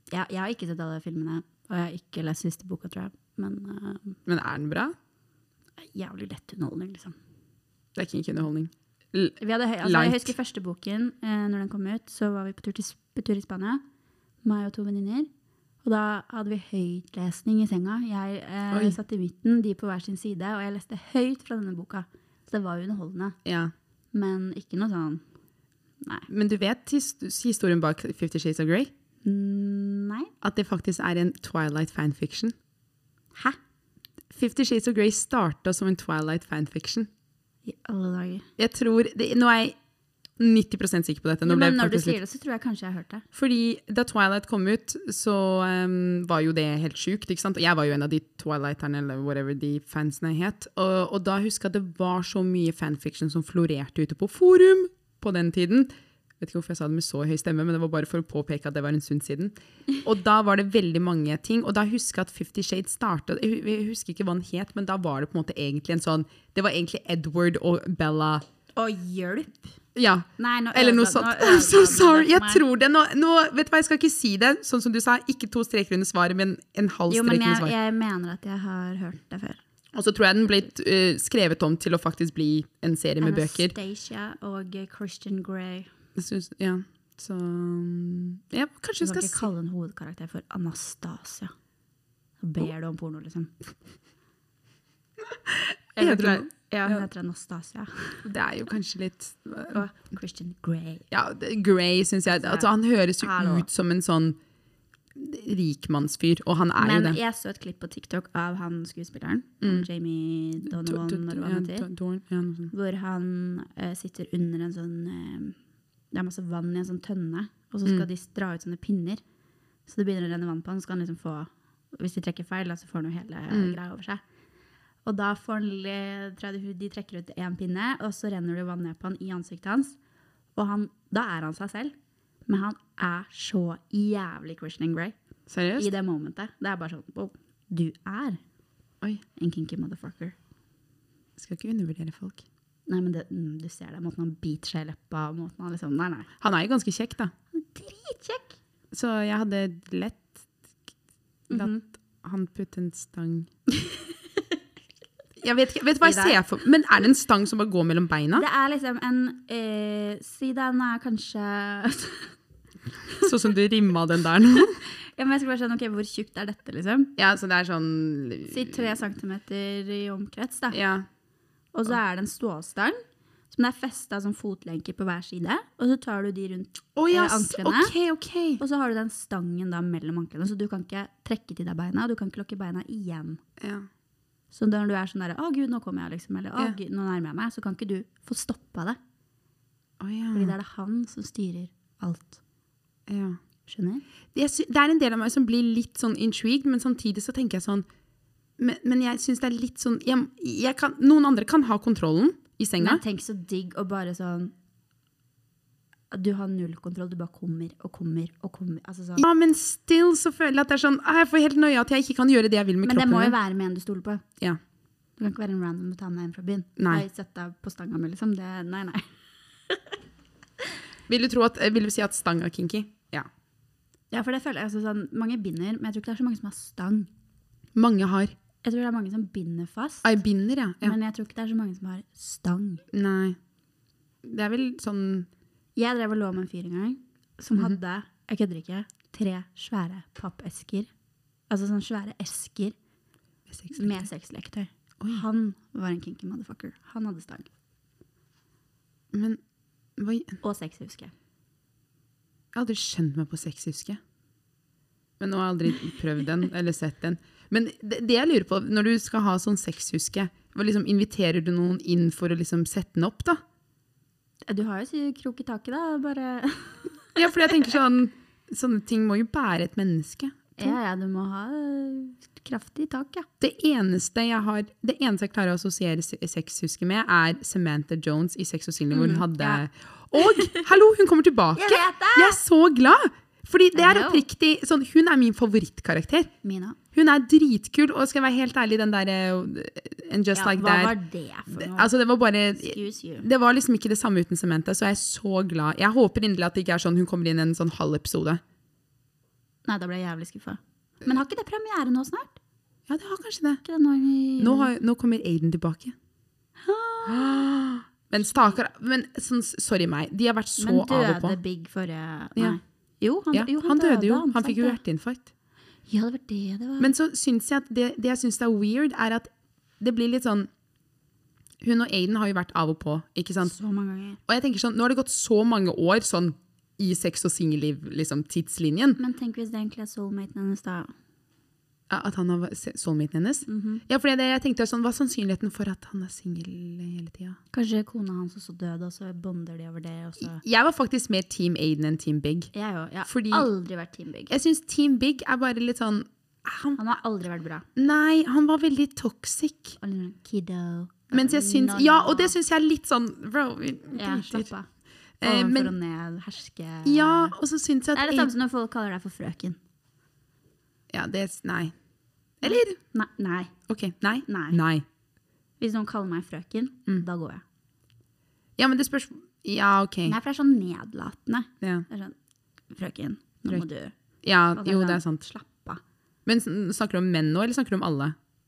Jeg, jeg har ikke sett alle filmene, og jeg har ikke lest siste boka, tror jeg. Men øh, Men er den bra? jævlig lett underholdning, liksom. Det er kinky underholdning. L Vi hadde, høy- altså, Light. jeg husker første boken, eh, når den kom ut, så var vi på tur, til, Sp- på tur i Spania, meg og to venninner. Og da hadde vi høytlesning i senga. Jeg eh, Oi. satt i midten, de på hver sin side, og jeg leste høyt fra denne boka. Så det var jo underholdende, ja. men ikke noe sånn Nei. Men du vet his historien bak Fifty Shades of Grey? Mm, Nei. At det faktisk er en Twilight fanfiction. Hæ? Fifty Shades of Grey starta som en Twilight fanfiction. I alle dager. Jeg tror det, Nå er jeg 90 sikker på dette. Nå Jo, ble men jeg når du faktisk sier litt det, så tror jeg kanskje jeg har hørt det. Fordi da Twilight kom ut, så um, var jo det helt sjukt. ikke sant? Og jeg var jo en av de Twilighterne, eller whatever de fansene het. Og, og da husker jeg at det var så mye fanfiction som florerte ute på forum på den tiden. Vet ikke hvorfor jeg sa det med så høy stemme, men det var bare for å påpeke at det var en stund siden. Og da var det veldig mange ting. Og da husker jeg at Fifty Shades starta jeg, hu- jeg husker ikke hva den het, men da var det på en måte egentlig en sånn Det var egentlig Edward og Bella Å, hjelp! Ja. Nei, nå Eller noe sånt. ødela- Eh, nå I'm so ødela du sorry! det Jeg for meg. tror det. Nå, nå, vet du hva, jeg skal ikke si det, sånn som du sa. Ikke to streker under svaret, men en halv Jo, strek men under jeg, svaret. jeg mener at jeg har hørt det før. Og så tror jeg den ble eh, skrevet om til å faktisk bli en serie med bøker. Anastacia og Christian Grey. Jeg synes, ja, så mm, ja, Kanskje Du jeg kan skal ikke si kalle en hovedkarakter for Anastasia. Da ber du om porno, liksom. Jeg Jeg vet tror- ikke- ja, hun heter Anastasia. Det er jo kanskje litt Og Christian Grey. Ja, det- Grey, syns jeg. Altså, han høres jo Hallo. ut som en sånn rikmannsfyr, og han er jo Men det. Mm. jeg så et klipp på TikTok av han skuespilleren, Jamie Donovan, To- to- eller hva ja, han heter. to- Dorn, ja, noe sånt. Hvor han eh, sitter under en sånn eh, Det er masse vann i en sånn tønne, og så skal de dra ut sånne pinner. Så det begynner å renne vann på han, så skal han liksom få Hvis de trekker feil, da, så får han jo hele eh, greia over seg. Og da får han, le- tror jeg det- de trekker ut én pinne, og så renner det vann ned på han i ansiktet hans. Og han, da er han seg selv. Men han er så jævlig Christian Grey i Seriøst? det momentet. Det er bare sånn wow, Du er Oi, en kinky motherfucker. skal ikke undervurdere folk. Nei, men det, mm, du ser det. Måten han biter seg i leppa og måten han liksom Nei, nei. Han er jo ganske kjekk, da. Dritkjekk! Så jeg hadde lett latt han putte en stang Jeg vet ikke vet du hva jeg I deg? ser for Men er det en stang som bare går mellom beina? Det er liksom en eh, Si den er kanskje Sånn som du rimma den der nå? Ja, men jeg skal bare skjønne, ok, Hvor tjukt er dette, liksom? Ja, så det er sånn Si tre centimeter i omkrets, da. Ja. Og så er det en stålstang som det er festa som fotlenker på hver side. Og så tar du de rundt, Å ja, Eh, s- OK, anklene. OK. og så har du den stangen da mellom anklene, så du kan ikke trekke til deg beina, og du kan ikke lokke beina igjen. Ja. Så når du er sånn der 'Å, gud, nå kommer jeg', liksom, eller 'Å, Ja. gud, nå nærmer jeg meg', så kan ikke du få stoppa det. Å Fordi ja. da er det han som styrer alt. ja. Skjønner? Jeg sy det er en del av meg som blir litt sånn intrigued, men samtidig så tenker jeg sånn Men, men jeg syns det er litt sånn jeg, jeg kan, Noen andre kan ha kontrollen i senga. Men tenk så digg å bare sånn at Du har null kontroll, du bare kommer og kommer og kommer. Altså sånn. Ja, men still så føler jeg at det er sånn ah, Jeg får helt nøye at jeg ikke kan gjøre det jeg vil med Men det kroppen. må jo min. være med en du stoler på. Ja. Du kan ikke være en random og ta med en fra byen. Nei. Nei, Sett deg på stanga mi, liksom. Det, nei, nei. Vil du tro at eh, Vil du si at stang er kinky? Ja. Ja, for det føler jeg altså, sånn, Mange binder, men jeg tror ikke det er så mange som har stang. Mange har. Jeg tror det er mange som binder fast, I binder, ja. ja. men jeg tror ikke det er så mange som har stang. Nei. Det er vel sånn Jeg drev og lå med en fyr en gang som Mhm. hadde, jeg kødder ikke, tre svære pappesker. Altså sånne svære esker med sexleketøy. Oi. Han var en kinky motherfucker. Han hadde stang. Men hva, jeg Og sex, husker jeg. har aldri skjønt meg på sex, husker jeg. Men nå har jeg aldri prøvd den eller sett den. Men det, det jeg lurer på, når du skal ha sånn sex, husker jeg, hva liksom inviterer du noen inn for å liksom sette den opp, da? Du har jo sikkert krok i taket, da. Bare Ja, fordi jeg tenker sånn Sånne ting må jo bære et menneske. Ja, ja, du må ha eh, kraftig tak, ja. Det eneste jeg har Det eneste jeg klarer å assosiere se- sexhuske med, er Samantha Jones i Sex og Silje, hvor hun hadde Mm, ja. Og hallo, hun kommer tilbake! Jeg vet det! Jeg er så glad! Fordi det er Hello. oppriktig sånn, Hun er min favorittkarakter. Mina. Hun er dritkul, og skal jeg være helt ærlig, den der eh, And Just Ja, Like hva That var det for noe? Altså, det var bare Excuse you. Det var liksom ikke det samme uten Samantha, så jeg er så glad. Jeg håper inderlig at det ikke er sånn hun kommer inn i en sånn halv episode. Nei, da ble jeg jævlig skuffa. Men har ikke det premiere nå snart? Ja, det har kanskje det. Ikke det nå i Nå, har, nå kommer Aiden tilbake. Men stakkar Men sånn, sorry meg, de har vært så av Men og på. døde Big forrige Nei. Ja. Jo, han, Ja, jo, han døde jo. Han sant fikk jo det. hjerteinfarkt. Ja, det var det det var. Men så syns jeg at det, det jeg syns er weird, er at det blir litt sånn Hun og Aiden har jo vært av og på, ikke sant? så mange ganger. Og jeg tenker sånn, nå har det gått så mange år sånn i sex og liksom, singelliv-tidslinjen. Men tenk hvis det egentlig er soulmaten hennes, da. at han har se- soulmaten hennes. Mhm. Ja, for det, jeg tenkte sånn, Hva er sannsynligheten for at han er singel hele tida? Kanskje kona hans også døde, og så bonder de over det. Og så. Jeg var faktisk mer Team Aiden enn Team Big. Jeg òg. Jeg har Fordi- aldri vært Team Big. Jeg syns Team Big er bare litt sånn han, Han har aldri vært bra. Nei, han var veldig toxic. Og liksom, Kiddo. Mens jeg syns No, Ja, no. og det syns jeg er litt sånn Bro, vi Ja, driter. slapp av. Eh, Ovenfor men- og ned, herske Ja, og så syns jeg Det at er det samme som når folk kaller deg for frøken. Ja, det Nei. Eller? Nei. nei. OK. Nei. Mm. Nei. nei. Hvis noen kaller meg frøken, da går jeg. Ja, men det spørs Ja, OK. Nei, for det er sånn nedlatende. Ja, Det er sånn, frøken, nå må du ja Altså, jo, sånn, det er sant. slappe av. Men sn- snakker du om menn nå, eller snakker du om alle?